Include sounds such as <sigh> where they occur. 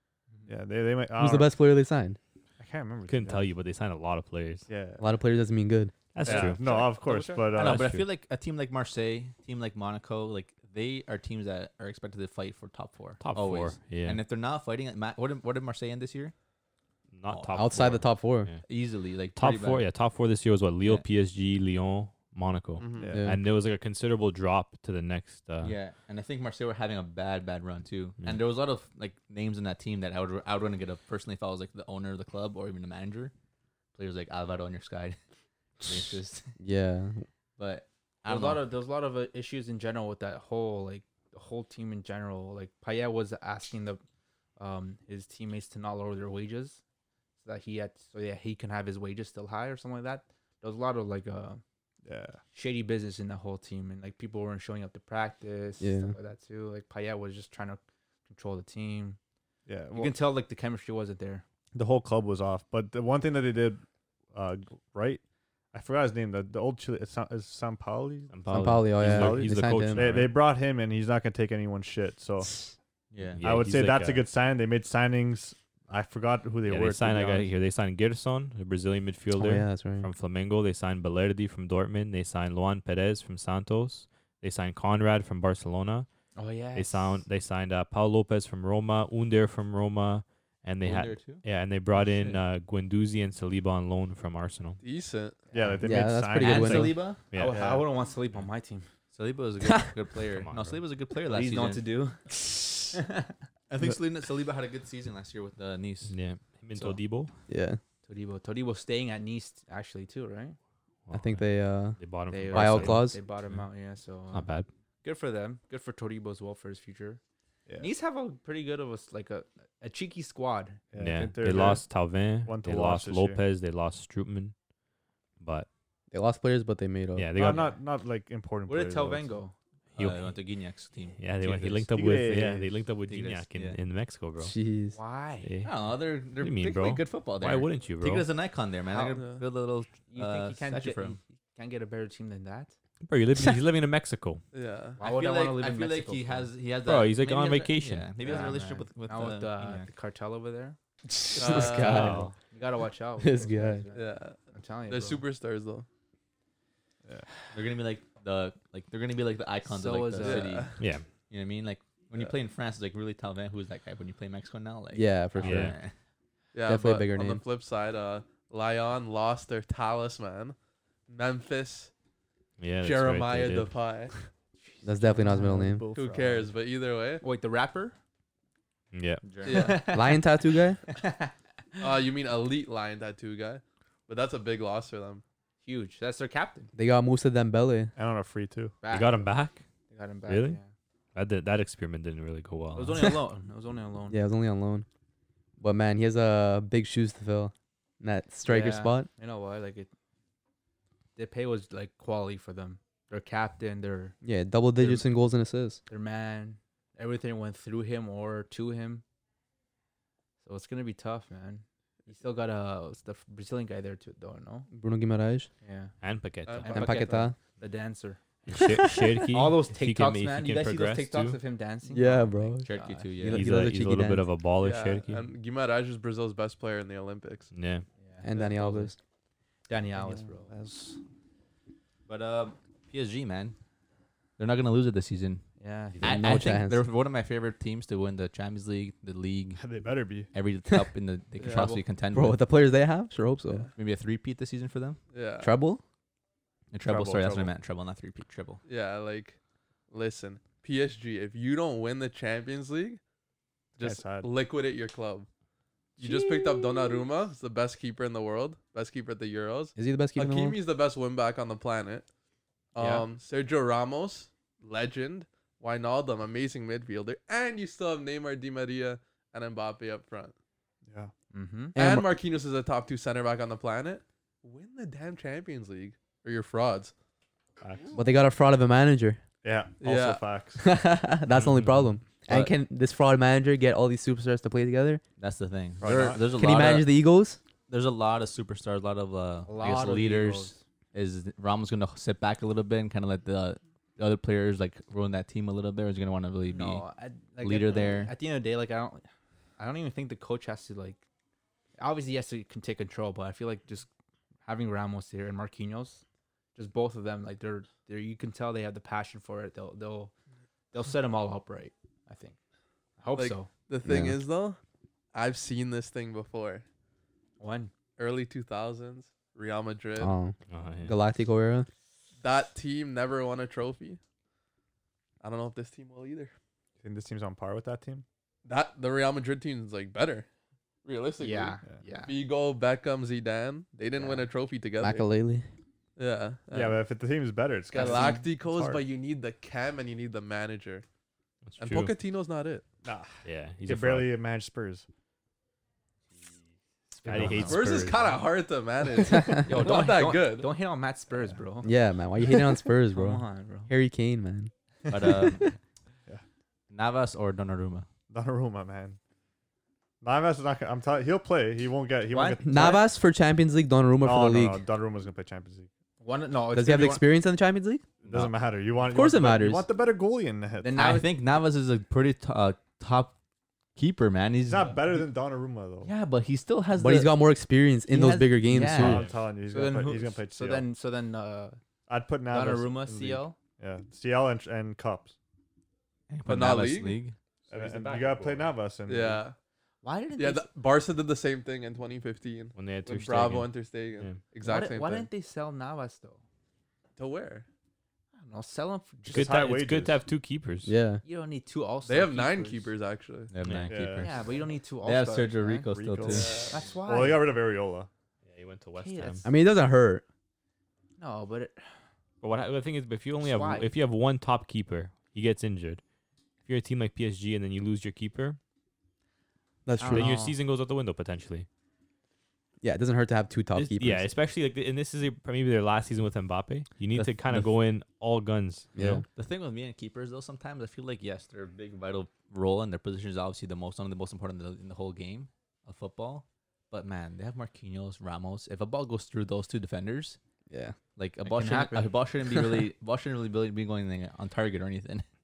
Yeah, they they might. I Who's the don't- best player they signed? I can't remember. to Couldn't be tell honest. you, but they signed a lot of players. Yeah, A lot of players doesn't mean good. That's Yeah. true. No, of course, check. but I No, uh, No, that's but I true. feel like a team like Marseille, team like Monaco, like they are teams that are expected to fight for top four. Top always. four. Yeah. And if they're not fighting, like, Ma- what did, what did Marseille end this year? not Oh, top Outside four. the top four. Yeah. Easily, like Top pretty four, bad. yeah. Top four this year was what? Leo, Yeah. PSG, Lyon, Monaco. Mhm. yeah. Yeah. And there was like a considerable drop to the next. Uh, yeah, and I think Marseille were having a bad, bad run too. Yeah. And there was a lot of like names in that team that I would I would want to get up personally if I was like the owner of the club or even the manager. Players like Alvaro on <laughs> your sky, Yeah. but I There's don't a know. lot of there's a lot of uh, issues in general with that whole like the whole team in general. Like Payet was asking the um his teammates to not lower their wages so that he had so that he can have his wages still high or something like that. There was a lot of like uh yeah. shady business in the whole team and like people weren't showing up to practice Yeah. yeah. stuff like that too. Like Payet was just trying to control the team. Yeah, you well, can tell like the chemistry wasn't there. the whole club was off. But the one thing that they did uh, g- right, I forgot his name. The, the old Chile, it's Sa- is Sampaoli. San Paolo, He's oh, yeah. the- They he's the signed coach him. now, They, they right? brought him, and he's not gonna take anyone's shit. So yeah. Yeah, I would he's say like, that's uh, a good sign. They made signings. I forgot who they yeah, they were. to signed be that guy honest. here. They signed Gerson, a Brazilian Oh, midfielder yeah, that's right. from Flamengo. They signed Belerdi from Dortmund. They signed Luan Perez from Santos. They signed Conrad from Barcelona. Oh yeah. They signed they signed uh, Paulo Lopez from Roma, Under from Roma, and they Over had there, too. yeah, and they brought in Shit. uh, Guendouzi and Saliba on loan from Arsenal. Decent. Yeah, like they Yeah, made that's signings. pretty good And window. Saliba, I, Yeah, would, Oh, I wouldn't want to sleep on my team. Saliba was <laughs> a good, good player. Come on, no, bro. Saliba was a good player last He's season. known to do. I <laughs> think Saliba, Saliba had a good season last year with uh, Nice. yeah. Him and So- Todibo. Yeah. Todibo. Todibo staying at Nice actually too, right? I Well, think yeah, they uh they bought him. They from buyout Barcelona. clause. They bought him out, yeah. So uh, Not bad. good for them. Good for Toribo as well for his future. Yeah. Nice have a pretty good of a s- like a a cheeky squad. I Yeah, think they they're- lost Talvin. one to They lost watch this year. Lopez. They lost Strootman. But they lost players but they made up. yeah, they got Not, not not like important. Where did players, Telven though. go? He- uh, went to Guignac's team. yeah they went, he Tigres. linked up with yeah Tigres. they linked up with Tigres, Gignac in, yeah. in Mexico, bro. Jeez. Why? Eh, I don't know. They're they're you mean, they play bro? good Oh, football there. Why wouldn't you, bro? Tigres an icon there, man. How- They're gonna build a little. You Uh, think he can't statue get for he, him. he can't get a better team than that? <laughs> Bro, you're living, he's living in Mexico. Yeah. Why I would feel I want like, to live I in feel like Mexico? he for? has he has. Bro, that- he's, like, maybe on he has a- vacation. yeah, maybe he has a Yeah, relationship man. with with Now with uh, uh, Gignac. the cartel over there. this Uh, guy. Wow. You gotta watch out. with This those guys, guy. man. Yeah. I'm telling you. They're bro. superstars though. They're gonna be like the like they're gonna be like the icons So of is, like, the uh, city. You know Yeah. Yeah, what I mean? Like when you Yeah. play in France, it's like really Talvin who's that guy. When you play in Mexico now, like Yeah, for sure. Yeah. <laughs> <laughs> Yeah, Definitely a but bigger on name. the flip side, uh, Lyon lost their talisman, Memphis yeah. that's right, they Jeremiah did. Depay. That's definitely not his middle <laughs> name. Who cares? But either <laughs> way, Wait, the rapper? Yeah, yeah. Lion tattoo guy? Uh, you mean elite lion tattoo guy? But that's a big loss for them. Huge. That's their captain. They got Musa Dembele. And on a free <laughs> too. they Back. got him back. They got him back. Really? yeah. That did, that experiment didn't really go well. It was huh? only a loan. It was only a loan. Yeah, it was only on loan. But man, he has uh big shoes to fill. In that striker Yeah. spot. You know why? Like it. Their pay was like quality for them. Their captain, their Yeah, double digits in goals and assists. their man. Everything went through him or to him. So it's gonna be tough, man. You still got uh it's the Brazilian guy there too, though. No, Bruno Guimaraes yeah, <laughs> and Paqueta. Uh, and Paqueta. Paqueta. the dancer. And Sh- Cherki, All those if he can- TikToks, if he man. You can guys see those progress TikToks too. of him dancing? Yeah, bro. Cherokee God. too. You Yeah. look- He's he does a, a he's a cheeky little bit dance. of a baller, yeah, Cherokee. and Guimarães is Brazil's best player in the Olympics. yeah. yeah. And Danny Alves. Danny Alves, bro. But um, PSG man, they're not gonna lose it this season. Yeah, You I, No I think chance. they're one of my favorite teams to win the Champions League, the league, They better be. every <laughs> cup in the they can Yeah. possibly contend Bro, with. with the players they have, sure hope so. Maybe a three-peat this season for them. Yeah. Treble? A treble, Treble, sorry, that's what I treble. meant. Treble, not three-peat. Treble. Yeah, like, listen, PSG, if you don't win the Champions League, just sad. liquidate your club. You just picked up Donnarumma, who's the best keeper in the world, best keeper at the Euros. Is he the best keeper in the world? Hakimi's the best win back on the planet. Yeah. Um, Sergio Ramos, legend. Wijnaldum, amazing midfielder, and you still have Neymar, Di Maria, and Mbappe up front. Yeah. mm-hmm. And And, Marquinhos is a top two center back on the planet. Win the damn Champions League or you're frauds. Facts. But they got a fraud of a manager. <laughs> Yeah. Also Yeah. facts. <laughs> That's the only Mhm. problem. And But- can this fraud manager get all these superstars to play together? That's the thing. Probably There- not. there's a Can he lot. manage of, the Eagles? there's a lot of superstars, a lot of uh, A I guess lot of leaders. Eagles. Is Ramos gonna sit back a little bit and kind of let the, the other players like ruin that team a little bit? Or is he gonna want to really be? No, I, like, leader at, there. At the end of the day, like I don't, I don't even think the coach has to like. Obviously, yes, he can take control, but I feel like just having Ramos here and Marquinhos, just both of them, like they're they are you can tell they have the passion for it. They'll they'll they'll set them all up right. I think. I hope Like- so. The thing Yeah. is though, I've seen this thing before. When Early 2000s, Real Madrid. Oh, Oh, yeah. Galactico era. That team never won a trophy. I don't know if this team will either. think this team's on par with that team? That the Real Madrid team is like better, realistically. yeah, yeah, Yeah. <laughs> Figo, Beckham, Zidane, they didn't win Yeah. a trophy together. Makalele. yeah. Yeah, but if it, the team is better, it's gotta be- it's Galacticos, hard. but you need the cam and you need the manager. That's And true. Pocatino's not it. Nah, Yeah, he he's a can barely. barely manage Spurs. <laughs> Spurs. hates hates Spurs. Spurs is kind of hard to manage. Yo, Not don't, that don't, good. Don't hit on Matt Spurs, bro. Yeah, man. Why you hating on Spurs, Come bro? on, bro. Harry Kane, man. But um, Yeah. Navas or Donnarumma? Donnarumma, man. Navas is not. gonna- I'm telling. He'll play. He won't get. He won't What? get. Navas for Champions League, Donnarumma No, for the no, league. no. Donnarumma's gonna play Champions League. One, no, Does he have the experience? experience in the Champions League? It doesn't matter. You want. Of you course it want the better- matters. You want the better goalie in the head. Then I Navas- think Navas is a pretty t- uh, top keeper, man. He's He's not better than Donnarumma though. Yeah, but he still has. But the, he's got more experience in he those has- bigger games yeah. No, too. I'm telling you, he's so gonna then play. who- He's gonna play. So CL. then, so then, uh, I'd put Navas. Donnarumma, in league. CL. Yeah, CL and, and cups. But not Navas league? And- and you gotta play Navas. And Yeah. Why didn't Yeah, they, the, Barca did the same thing in 2015 when they had Ter with Bravo Stegen. and Ter Stegen. Yeah. why, Exact did, same why thing. didn't they sell Navas though? to where? I don't know. Sell him for It's just good, Just high to, it's good wages. to have two keepers. Yeah. You don't need two all. They have nine <laughs> keepers actually. They have Yeah. nine Yeah. keepers. Yeah, but you don't need two all. They have Sergio Rico still Rico. too. That's why. Well, they got rid of Areola. Yeah, he went to West Okay, Ham. that's- I mean, it doesn't hurt. No, but it, But what I, the thing is, but if you only That's have why. if you have one top keeper, he gets injured. If you're a team like PSG and then you lose your keeper, That's I true. don't then your know. season goes out the window potentially. Yeah, it doesn't hurt to have two top This- keepers. Yeah, especially like, and this is a, maybe their last season with Mbappe. You need The- to kind the- of go in all guns. you Yeah. know? The thing with me and keepers though, sometimes I feel like yes, they're a big vital role and their position is obviously the most one of the most important in the, in the whole game of football. But man, they have Marquinhos, Ramos. If a ball goes through those two defenders, yeah. like a It ball can shouldn't a happen. ball shouldn't be <laughs> really ball shouldn't really be- be going anything on target or anything. <laughs>